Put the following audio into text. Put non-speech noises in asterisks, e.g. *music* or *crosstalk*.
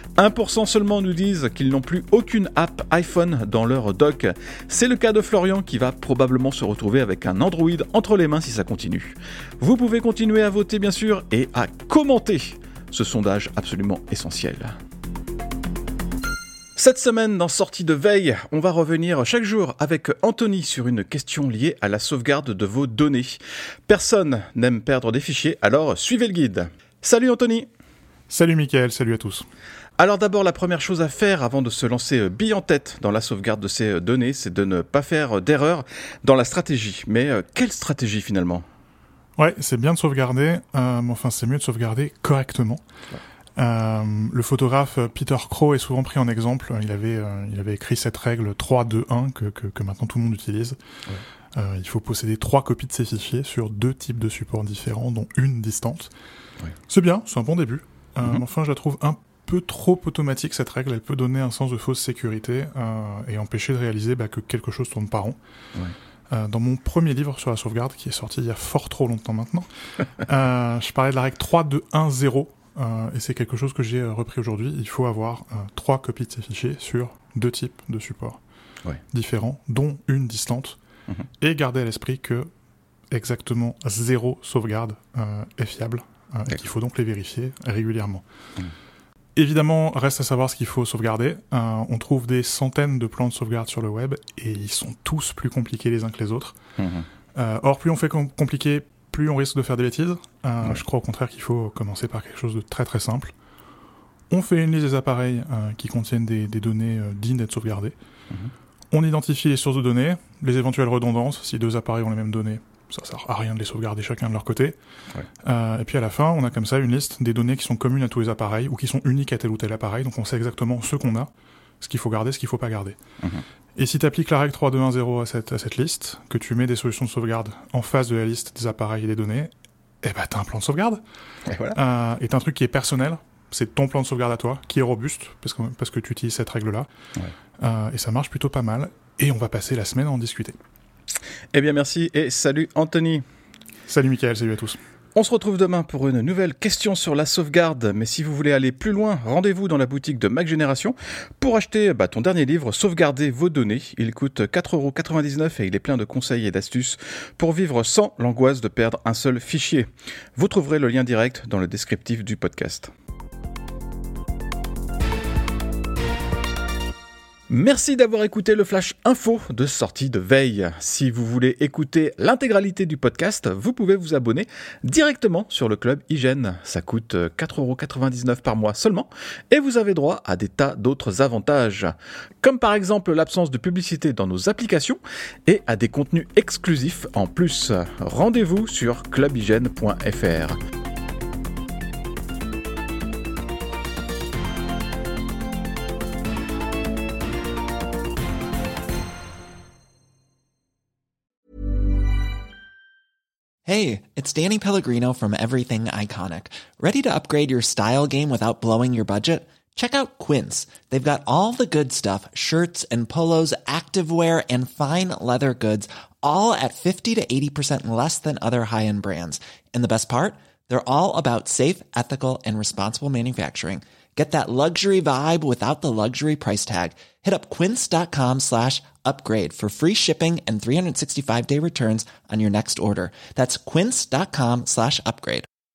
1% seulement nous disent qu'ils n'ont plus aucune app iPhone dans leur dock. C'est le cas de Florian qui va probablement se retrouver avec un Android entre les mains ça continue. Vous pouvez continuer à voter bien sûr et à commenter ce sondage absolument essentiel. Cette semaine, dans Sortie de veille, on va revenir chaque jour avec Anthony sur une question liée à la sauvegarde de vos données. Personne n'aime perdre des fichiers, alors suivez le guide. Salut Anthony Salut Mickaël, salut à tous alors d'abord, la première chose à faire avant de se lancer euh, bille en tête dans la sauvegarde de ces euh, données, c'est de ne pas faire euh, d'erreur dans la stratégie. Mais quelle stratégie finalement? Ouais, c'est bien de sauvegarder, mais enfin c'est mieux de sauvegarder correctement. le photographe Peter Crow est souvent pris en exemple. Il avait, il avait écrit cette règle 3-2-1 que, que, maintenant tout le monde utilise. il faut posséder trois copies de ses fichiers sur deux types de supports différents, dont une distante. C'est bien, c'est un bon début. Mm-hmm. Enfin, je la trouve un peu trop automatique cette règle, elle peut donner un sens de fausse sécurité euh, et empêcher de réaliser bah, que quelque chose tourne pas rond. Euh, dans mon premier livre sur la sauvegarde, qui est sorti il y a fort trop longtemps maintenant, *laughs* euh, je parlais de la règle 3, 2, 1, 0, et c'est quelque chose que j'ai repris aujourd'hui. Il faut avoir trois copies de ces fichiers sur deux types de supports différents, dont une distante, mhm. et garder à l'esprit que exactement zéro sauvegarde est fiable, et qu'il faut donc les vérifier régulièrement. Évidemment, reste à savoir ce qu'il faut sauvegarder. Euh, on trouve des centaines de plans de sauvegarde sur le web et ils sont tous plus compliqués les uns que les autres. Mhm. Euh, or, plus on fait compliqué, plus on risque de faire des bêtises. Euh, je crois au contraire qu'il faut commencer par quelque chose de très très simple. On fait une liste des appareils qui contiennent des, données dignes d'être sauvegardées. Mhm. On identifie les sources de données, les éventuelles redondances, si deux appareils ont les mêmes données, ça sert à rien de les sauvegarder chacun de leur côté. Euh, et puis à la fin, on a comme ça une liste des données qui sont communes à tous les appareils ou qui sont uniques à tel ou tel appareil. Donc on sait exactement ce qu'on a, ce qu'il faut garder, ce qu'il faut pas garder. Mhm. Et si tu appliques la règle 3.2.1.0 à cette, à cette liste, que tu mets des solutions de sauvegarde en face de la liste des appareils et des données, eh ben t'as un plan de sauvegarde. Et voilà. Euh, et t'as un truc qui est personnel, c'est ton plan de sauvegarde à toi, qui est robuste, parce que, parce que tu utilises cette règle-là. Euh, et ça marche plutôt pas mal. Et on va passer la semaine à en discuter. Eh bien merci et salut Anthony. Salut Michael, salut à tous. On se retrouve demain pour une nouvelle question sur la sauvegarde, mais si vous voulez aller plus loin, rendez-vous dans la boutique de Mac Génération pour acheter bah, ton dernier livre Sauvegarder vos données. Il coûte 4,99€ et il est plein de conseils et d'astuces pour vivre sans l'angoisse de perdre un seul fichier. Vous trouverez le lien direct dans le descriptif du podcast. Merci d'avoir écouté le Flash Info de sortie de veille. Si vous voulez écouter l'intégralité du podcast, vous pouvez vous abonner directement sur le club Hygiène. Ça coûte 4,99€ par mois seulement et vous avez droit à des tas d'autres avantages, comme par exemple l'absence de publicité dans nos applications et à des contenus exclusifs en plus. Rendez-vous sur clubhygiène.fr. Hey, it's Danny Pellegrino from Everything Iconic. Ready to upgrade your style game without blowing your budget? Check out Quince. They've got all the good stuff shirts and polos, activewear, and fine leather goods, all at 50 to 80% less than other high end brands. And the best part? They're all about safe, ethical, and responsible manufacturing. Get that luxury vibe without the luxury price tag. Hit up quince.com slash upgrade for free shipping and 365 day returns on your next order. That's quince.com slash upgrade.